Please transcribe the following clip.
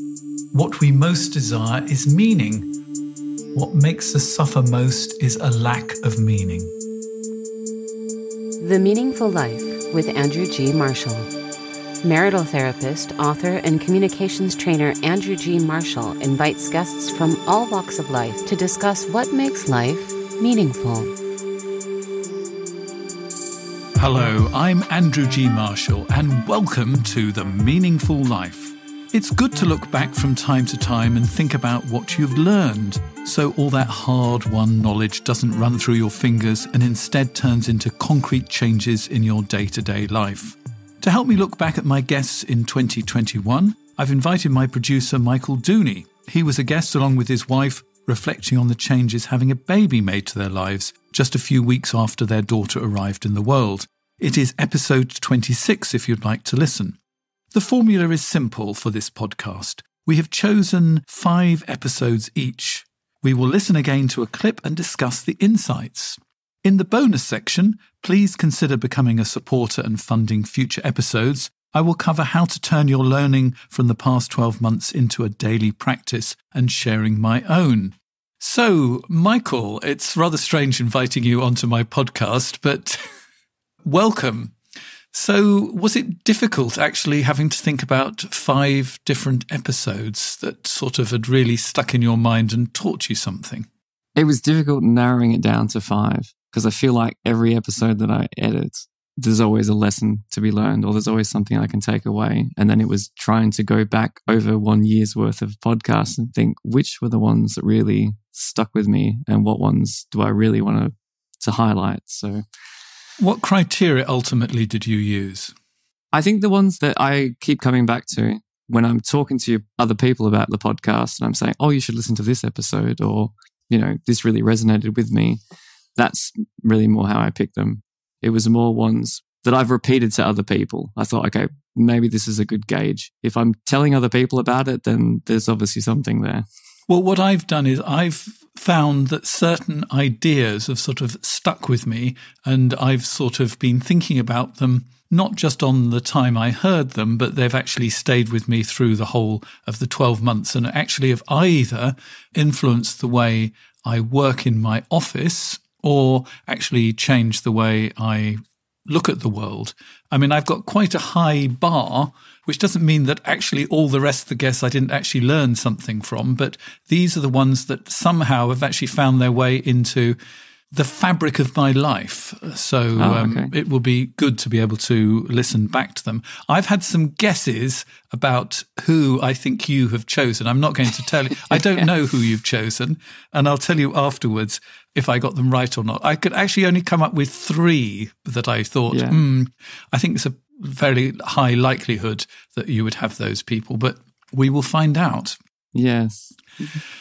What we most desire is meaning. What makes us suffer most is a lack of meaning. The Meaningful Life with Andrew G. Marshall. Marital therapist, author, and communications trainer Andrew G. Marshall invites guests from all walks of life to discuss what makes life meaningful. Hello, I'm Andrew G. Marshall, and welcome to The Meaningful Life. It's good to look back from time to time and think about what you've learned, so all that hard won knowledge doesn't run through your fingers and instead turns into concrete changes in your day to day life. To help me look back at my guests in 2021, I've invited my producer Michael Dooney. He was a guest along with his wife, reflecting on the changes having a baby made to their lives just a few weeks after their daughter arrived in the world. It is episode 26 if you'd like to listen. The formula is simple for this podcast. We have chosen five episodes each. We will listen again to a clip and discuss the insights. In the bonus section, please consider becoming a supporter and funding future episodes. I will cover how to turn your learning from the past 12 months into a daily practice and sharing my own. So, Michael, it's rather strange inviting you onto my podcast, but welcome. So, was it difficult actually having to think about five different episodes that sort of had really stuck in your mind and taught you something? It was difficult narrowing it down to five because I feel like every episode that I edit there's always a lesson to be learned or there's always something I can take away. And then it was trying to go back over one year's worth of podcasts and think which were the ones that really stuck with me and what ones do I really want to, to highlight. So, what criteria ultimately did you use? I think the ones that I keep coming back to when I'm talking to other people about the podcast and I'm saying, oh, you should listen to this episode or, you know, this really resonated with me. That's really more how I pick them. It was more ones that I've repeated to other people. I thought, okay, maybe this is a good gauge. If I'm telling other people about it, then there's obviously something there. Well, what I've done is I've found that certain ideas have sort of stuck with me and I've sort of been thinking about them not just on the time I heard them, but they've actually stayed with me through the whole of the 12 months and actually have either influenced the way I work in my office or actually change the way I look at the world. I mean, I've got quite a high bar, which doesn't mean that actually all the rest of the guests I didn't actually learn something from, but these are the ones that somehow have actually found their way into the fabric of my life. So oh, okay. um, it will be good to be able to listen back to them. I've had some guesses about who I think you have chosen. I'm not going to tell you. I don't know who you've chosen, and I'll tell you afterwards if I got them right or not. I could actually only come up with three that I thought, yeah. hmm, I think it's a very high likelihood that you would have those people, but we will find out. Yes.